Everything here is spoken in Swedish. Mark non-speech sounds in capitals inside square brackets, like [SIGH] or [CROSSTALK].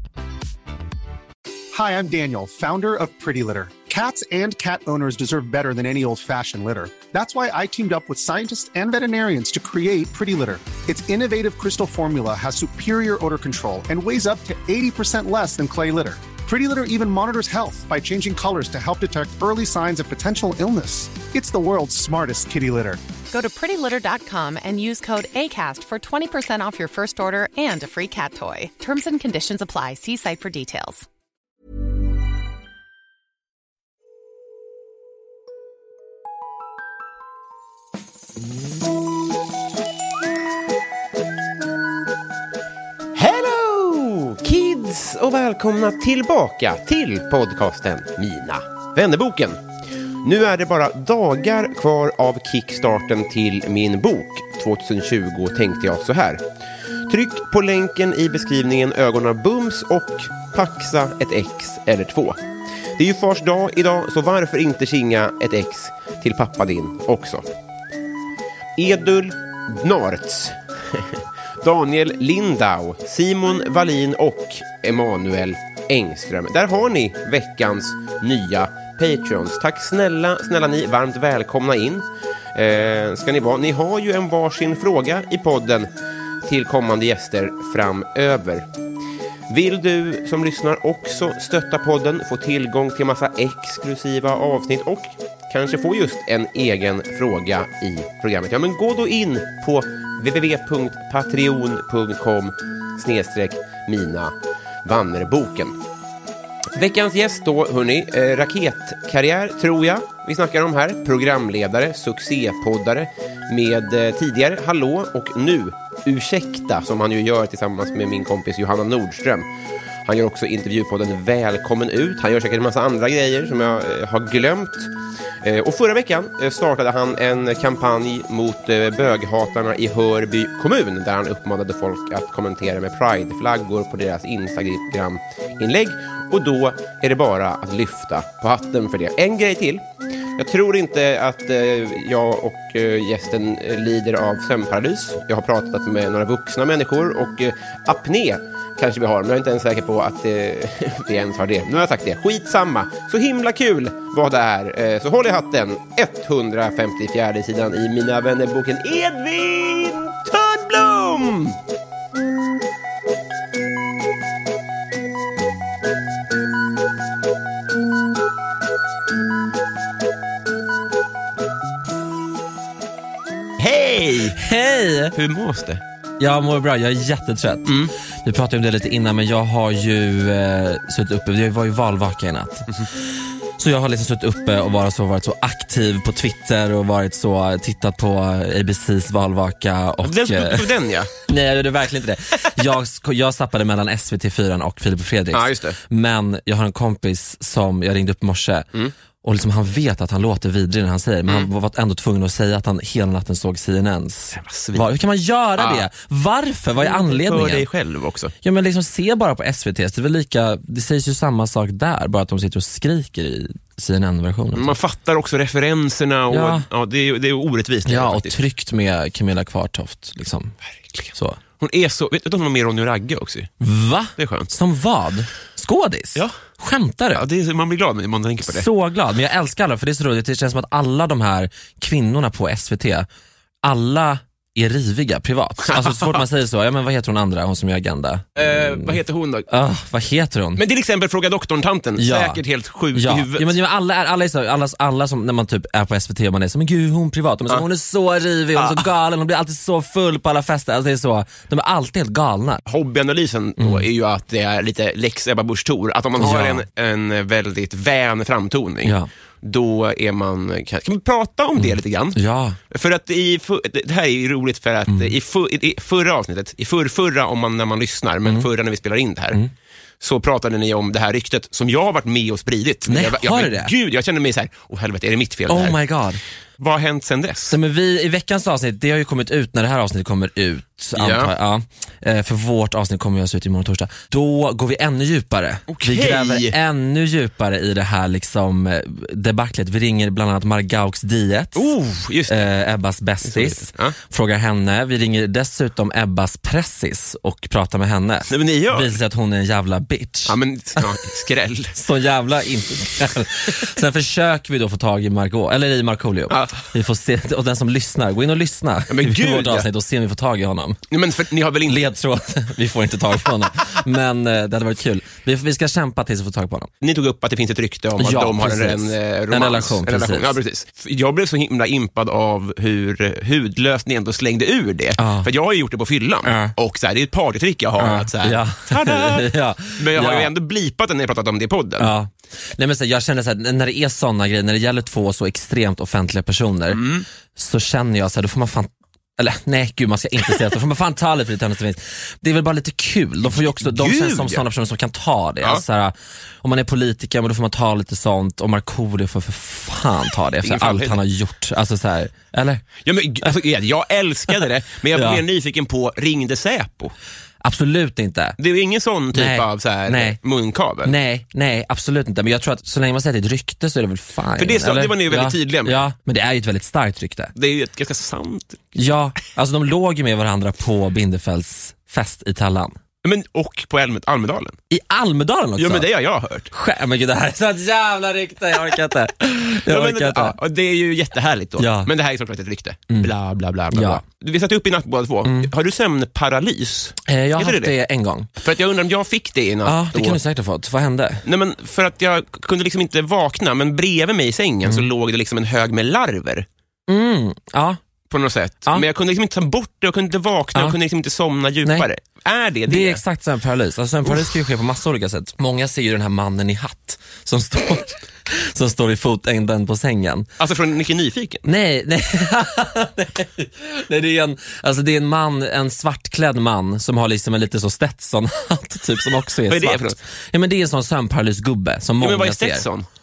Hi, I'm Daniel, founder of Pretty Litter. Cats and cat owners deserve better than any old fashioned litter. That's why I teamed up with scientists and veterinarians to create Pretty Litter. Its innovative crystal formula has superior odor control and weighs up to 80% less than clay litter. Pretty Litter even monitors health by changing colors to help detect early signs of potential illness. It's the world's smartest kitty litter. Go to prettylitter.com and use code ACAST for 20% off your first order and a free cat toy. Terms and conditions apply. See site for details. Hello kids och välkomna tillbaka till podcasten Mina vännerboken. Nu är det bara dagar kvar av kickstarten till min bok 2020 tänkte jag så här. Tryck på länken i beskrivningen ögonen bums och paxa ett ex eller två. Det är ju fars dag idag så varför inte kinga ett ex till pappa din också. Edul Gnarts, [LAUGHS] Daniel Lindau, Simon Wallin och Emanuel Engström. Där har ni veckans nya Patreons. Tack snälla, snälla ni, varmt välkomna in. Eh, ska ni vara. Ni har ju en varsin fråga i podden till kommande gäster framöver. Vill du som lyssnar också stötta podden, få tillgång till massa exklusiva avsnitt och kanske få just en egen fråga i programmet? Ja, men gå då in på www.patreon.com snedstreck mina vannerboken. Veckans gäst då, hörni, eh, raketkarriär tror jag vi snackar om här. Programledare, succépoddare med eh, tidigare Hallå och Nu Ursäkta som han ju gör tillsammans med min kompis Johanna Nordström. Han gör också intervjupodden Välkommen ut. Han gör säkert en massa andra grejer som jag eh, har glömt. Eh, Och förra veckan eh, startade han en kampanj mot eh, böghatarna i Hörby kommun där han uppmanade folk att kommentera med prideflaggor på deras Instagram-inlägg. Och då är det bara att lyfta på hatten för det. En grej till. Jag tror inte att eh, jag och eh, gästen eh, lider av sömnparalys. Jag har pratat med några vuxna människor och eh, apné kanske vi har, men jag är inte ens säker på att eh, [LAUGHS] vi ens har det. Nu har jag sagt det. Skitsamma. Så himla kul vad det är. Eh, så håll i hatten. 154 sidan i Mina vännerboken Edvin Törnblom! Hej! Hej! Hur mås det? Jag mår bra, jag är jättetrött. Vi pratade om det lite innan men jag har ju eh, suttit uppe, jag var ju valvaka i natt. Så jag har liksom suttit uppe och bara så varit så aktiv på Twitter och varit så tittat på ABCs valvaka. Och, Vem stod eh, på den ja? Nej jag gjorde verkligen inte det. Jag, sk- jag zappade mellan SVT4 och Filip och Fredrik. Ja, just det. Men jag har en kompis som jag ringde upp i morse Mm. och liksom han vet att han låter vidrig när han säger men han var ändå tvungen att säga att han hela natten såg CNNs. svin. Var, hur kan man alltså, göra Ja. Mm, det? Varför? Vad är För dig anledningen? själv också. Ja men liksom se bara på SVT, det, är väl lika, det sägs ju samma sak där, bara att de sitter och skriker i CNN-versionen. Man fattar också referenserna och ja. Ja. det, är, det är orättvist. det Ja, och faktiskt. tryckt med Camilla Kvartoft. Liksom. Verkligen. Så. Hon är så, vet du att hon var med i Ronny och Ragge också? Va? Det är skönt. Som vad? Skådis? Ja. Skämtar du? Ja, det är, man blir glad när man tänker på det. Så glad, men jag älskar alla för det är så roligt. Det känns som att alla de här kvinnorna på SVT, alla är riviga privat. Alltså så fort man säger så, ja men vad heter hon andra, hon som gör Agenda? Eh, vad heter hon då? Ah, vad heter hon? Men till exempel Fråga doktorn-tanten. Ja. Säkert helt sjuk i Ja, ja huvudet. men, ja, men alla, är, alla, är så, alla, alla som när man typ är på SVT och man är så, men gud hon privat, de är så, Ah. hon är så rivig, hon är så galen, hon blir alltid så full på alla fester. Alltså, det är så, de är alltid helt galna. Hobbyanalysen då är ju att det är lite lex Ebba Busch Thor. Att om man har Mm. Ja. en, en väldigt vän framtoning, Ja. Mm. då är man... Kan, kan vi prata om det lite grann? Ja, Mm. För att i, fu- det det här är ju roligt för att Mm. i, fu, i förra avsnittet, i förr, förra om man, när man lyssnar, men förra när vi spelar in det här, så pratade ni om det här ryktet som jag har varit med och spridit. Nej, jag, jag, har men du det? Gud, jag känner mig så här, åh helvete, är det mitt fel det här? Oh my god. Vad har hänt sen dess? Så, men vi, I veckans avsnitt, det har ju kommit ut när det här avsnittet kommer ut, antar jag. Ja. Eh, För vårt avsnitt kommer ju alltså ut imorgon torsdag. Då går vi ännu djupare. Okej. Vi gräver ännu djupare i det här liksom, eh, debaclet. Vi ringer bland annat Margaux Diet. Oh, just det. Eh, Ebbas bästis, Ja. frågar henne. Vi ringer dessutom Ebbas pressis och pratar med henne. Nej, men ni gör. Visar sig att hon är en jävla bitch. Ja, men, ja, skräll. Så jävla inte [LAUGHS] Sen försöker vi då få tag i Margot, eller i Markoolio. Ja. Vi får se, och den som lyssnar, gå in och lyssna Ja, men i gud, vårt ja. avsnitt och se om vi får tag i honom. Nej, men för, ni har väl inte... Ledtråd, [LAUGHS] vi får inte tag på honom. Men eh, det hade varit kul. Vi, vi ska kämpa tills vi får tag på honom. Ni tog upp att det finns ett rykte om att Ja, de har en, precis. en, eh, En romans, relation, precis. Ja, precis. F- Jag blev så himla impad av hur eh, hudlöst ni ändå slängde ur det. Ja. För jag har ju gjort det på fyllan Ja. och så här, det är ett partytrick jag har. Att så här, Ja. tada! [LAUGHS] ja. Men jag har ja. ju ändå blipat det när jag pratat om det i podden. Ja. Nej, men så, här, jag känner så här, när det är sådana grejer, när det gäller två så extremt offentliga personer, Mm. så känner jag så här, då får man fan eller nej gud man ska inte säga att då får man fan ta lite för det tennis det finns. Det är väl bara lite kul, de, får ju också, de Gud, känns som ja. sådana personer som kan ta det. Alltså, så här, om man är politiker men då får man ta lite sånt och Markoolio får för fan ta det efter Ingen allt fallhöjd. han har gjort. Alltså, så här, eller? Ja, men, g- alltså, Ed, jag älskade det, men jag blev [LAUGHS] Ja. mer nyfiken på ringde Säpo? Absolut inte. Det är ingen sån typ Nej. av så här, Nej. munkavel. Nej, nej absolut inte. Men jag tror att så länge man säger att det är ett rykte så är det väl fine. För det är så- eller? det var ni ju väldigt ja. tydliga med. Ja, men det är ju ett väldigt starkt rykte. Det är ju ett ganska sant... Ja, alltså de låg ju med varandra på Bindefelds fest i Tallan. Men, och på Almed- Almedalen. I Almedalen också? Ja, men det har jag hört. Skä- men gud, det här är sånt jävla rykte, jag orkar inte. Jag Ja, orkar men, inte. ja, och det är ju jättehärligt då. Ja. Mm. Men det här är såklart ett rykte. Bla, bla, bla. bla, Ja. Mm. bla. Vi satt upp i natt båda två. Har du sömnparalys? Eh, Jag har Heter haft det det en gång. För att jag undrar om jag fick det i natt. Ja, det då. kan du säkert ha fått. Vad hände? Nej, men för att jag kunde liksom inte vakna, men bredvid mig i sängen så låg det liksom en hög med larver. Mm, ja. På något sätt. Ja. Men jag kunde liksom inte ta bort det, jag kunde inte vakna, Ja. jag kunde liksom inte somna djupare. Är det det? Det är exakt sömnparalys. Alltså, sömnparalys kan ju ske på massa olika sätt. Många ser ju den här mannen i hatt som står, [LAUGHS] som står i fotändan på sängen. Alltså från Mycket Nyfiken? Nej, nej. [LAUGHS] nej. nej det, är en, alltså det är en man, en svartklädd man som har liksom en lite så Stetson-hatt typ som också är Vad är det svart. för något? ja, men det är en sån sömnparalysgubbe som Jo, många men vad är ser. Stetson?